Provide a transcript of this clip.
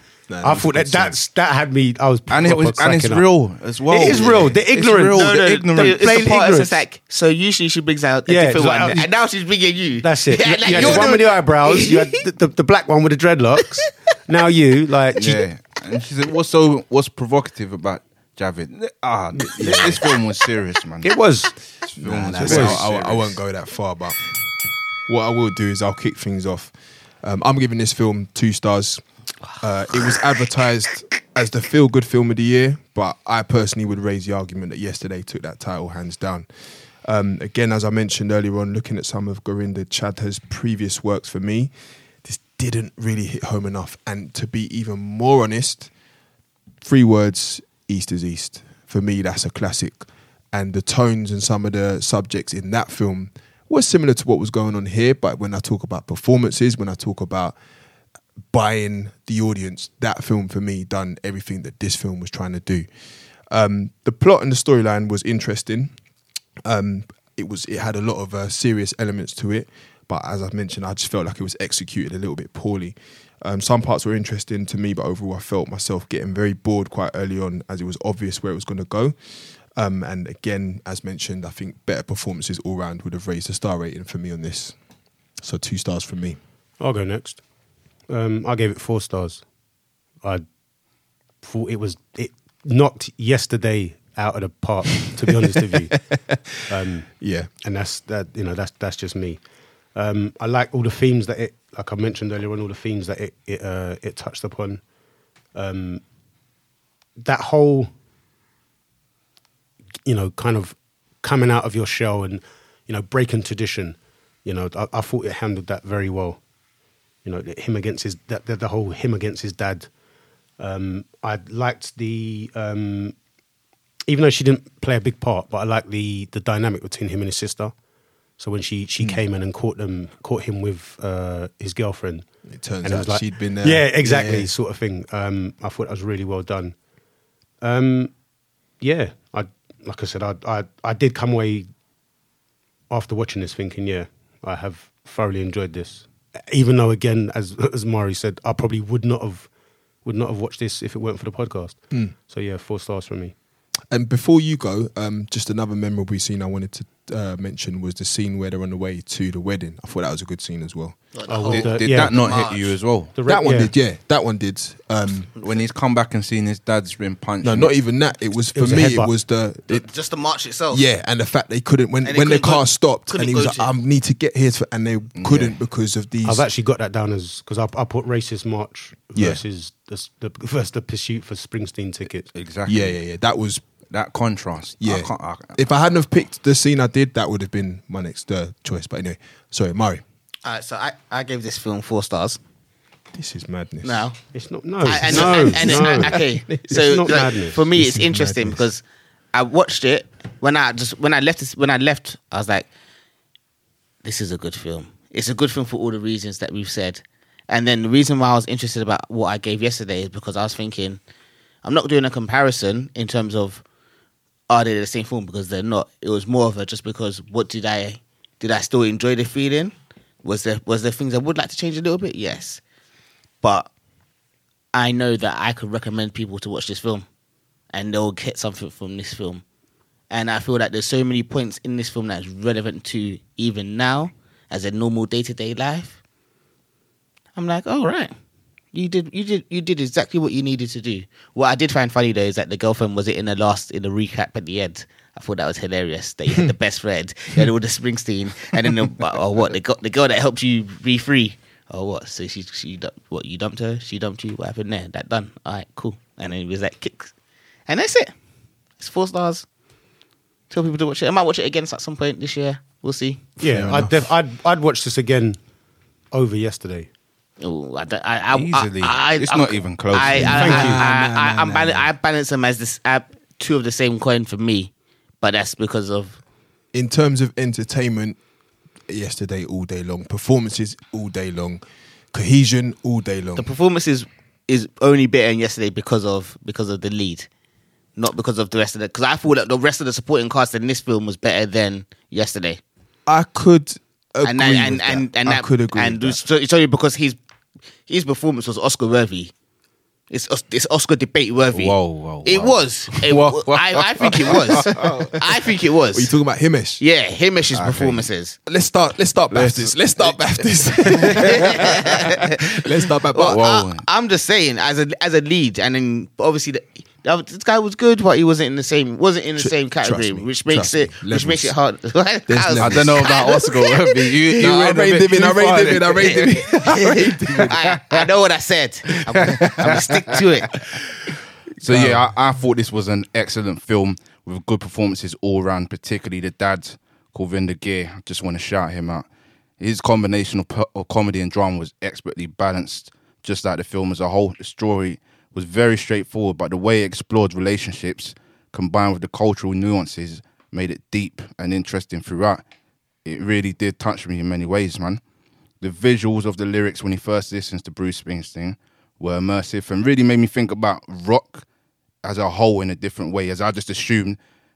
No, I that's thought that good that's that had me. I was And it proper was and it's cracking up. real as well. It is real. The ignorant. real. No, the no, no, ignorant. like- it's Plain the part that's ignorance. just like so. Usually she brings out a Yeah, different it's like, one, uh, and now she's bringing you. That's it. Yeah, You- like, you had you're the one with the- the eyebrows. You had the, the, the black one with the dreadlocks. now you like. Yeah. And she said, "What's so what's provocative about Javid? Ah, th- this film was serious, man. It was. This film was Nah, serious. I, I- I won't go that far, but what I will do is I'll kick things off. Um, I'm giving this film two stars. Uh, it was advertised as the feel good film of the year, but I personally would raise the argument that yesterday took that title hands down. Um, again, as I mentioned earlier on, looking at some of Gorinda Chadha's previous works for me, this didn't really hit home enough. And to be even more honest, three words east is east for me that's a classic and the tones and some of the subjects in that film were similar to what was going on here but when i talk about performances when i talk about buying the audience that film for me done everything that this film was trying to do um, the plot and the storyline was interesting um, it was it had a lot of uh, serious elements to it, but as I've mentioned, I just felt like it was executed a little bit poorly. Um, some parts were interesting to me, but overall, I felt myself getting very bored quite early on, as it was obvious where it was going to go. Um, and again, as mentioned, I think better performances all round would have raised the star rating for me on this. So two stars from me. I'll go next. Um, I gave it four stars. I thought it was it knocked yesterday out of the park. To be honest with you, um, yeah, and that's that. You know, that's that's just me. Um, I like all the themes that it, like I mentioned earlier on, all the themes that it it, uh, it touched upon. Um, that whole, you know, kind of coming out of your shell and you know breaking tradition. You know, I, I thought it handled that very well. You know, him against his that the, the whole him against his dad. Um, I liked the um, even though she didn't play a big part, but I liked the the dynamic between him and his sister. So when she she came in and caught them, caught him with uh, his girlfriend. It turns and out she'd been there. Yeah, exactly, Yeah. sort of thing. Um, I thought that was really well done. Um, yeah, I like I said, I, I I did come away after watching this thinking, yeah, I have thoroughly enjoyed this. Even though, again, as as Mari said, I probably would not have would not have watched this if it weren't for the podcast. Mm. So yeah, four stars from me. And before you go, um, just another memorable scene I wanted to uh, mention was the scene where they're on the way to the wedding. I thought that was a good scene as well. Like the Oh, whole- with the- Did- did yeah. that not hit you as well? The that re- one yeah. did, yeah. That one did. Um, when he's come back and seen his dad's been punched. no, not even that. It was for was a me. It headbutt. was the it, Just the march itself. yeah, and the fact they couldn't when And they when the couldn't car go- stopped and couldn't he was go like, to- I need to get here for, and they couldn't because of these. I've actually got that down as because I, I put racist march Yeah. versus the, the versus the pursuit for Springsteen tickets. Exactly. Yeah, yeah, yeah. That was that contrast. I Yeah. can't- I- if I hadn't have picked the scene I did, that would have been my next uh, choice. But anyway, sorry, Murray. All right, so I, I gave this film four stars. This is madness. Now, It's not no I- and- no, and- and- no. and- okay, It's so not like, madness. for me, It's it's not interesting madness. because I watched it when I just when I left this, when I left, I was like, "This is a good film. It's a good film for all the reasons that we've said." And then the reason why I was interested about what I gave yesterday is because I was thinking, I'm not doing a comparison in terms of are they the same film because they're not. It was more of a just because what did I did I still enjoy the feeling? Was there was there things I would like to change a little bit? Yes, but I know that I could recommend people to watch this film and they'll get something from this film. And I feel that there's so many points in this film that's relevant to even now as a normal day to day life. I'm like, all right. You did you did you did exactly what you needed to do. What I did find funny though is that the girlfriend was it in the last in the recap at the end. I thought that was hilarious. That you had the best friend, you had all the Springsteen, and then the, or what the, girl- the girl that helped you be free, or what? So she she dump- what you dumped her, she dumped you. What happened there? That done. All right, cool. And then it was like kicks, and that's it. It's four stars. Tell people to watch it. I might watch it again at some point this year. We'll see. yeah. I'd, def- I'd I'd watch this again over yesterday. Ooh, I, don't- I, I, Easily. I, I, It's I'm- not even close. I, I, Thank I, you. I, I, Nah, nah, I'm nah, bal- I balance them as this uh, two of the same coin for me, but that's because of in terms of entertainment, yesterday all day long, performances all day long, cohesion all day long. the performance is, is only better in yesterday because of because of the lead, not because of the rest of the. Because I thought that the rest of the supporting cast in this film was better than yesterday, I could agree and that, and, with and that. and I that- could agree. And with it's so- it's only because his his performance was Oscar worthy. It's Os- it's Oscar debate worthy. Whoa, whoa, It whoa. was. It, Whoa. I, I think it was. I think it that. Are you was. talking about Himesh? Yeah, Hamish's performances. Let's start. Let's start Let's- Baptist. Let's start Baptist. let's start Baptist. Well, Whoa. I, am just saying, as a as a lead, and then obviously the, the other- this guy was good, but he wasn't in the same wasn't in the Tr- same trust category, me, which makes trust me. it Levels. which makes it hard. I don't know about Oscar. Worthy. you, you I went a reined bit him in. too I far reined him there. in. I reined him in. I, I know what I said. I'm, gonna- I'm gonna stick to it. So yeah, I, I thought this was an excellent film with good performances all round, particularly the dad, Corvinda Gear. I just want to shout him out. His combination of, po- of comedy and drama was expertly balanced, just like the film as a whole. The story was very straightforward, but the way it explored relationships combined with the cultural nuances made it deep and interesting throughout. It really did touch me in many ways, man. The visuals of the lyrics when he first listens to Bruce Springsteen were immersive and really made me think about rock as a whole in a different way, as I just assumed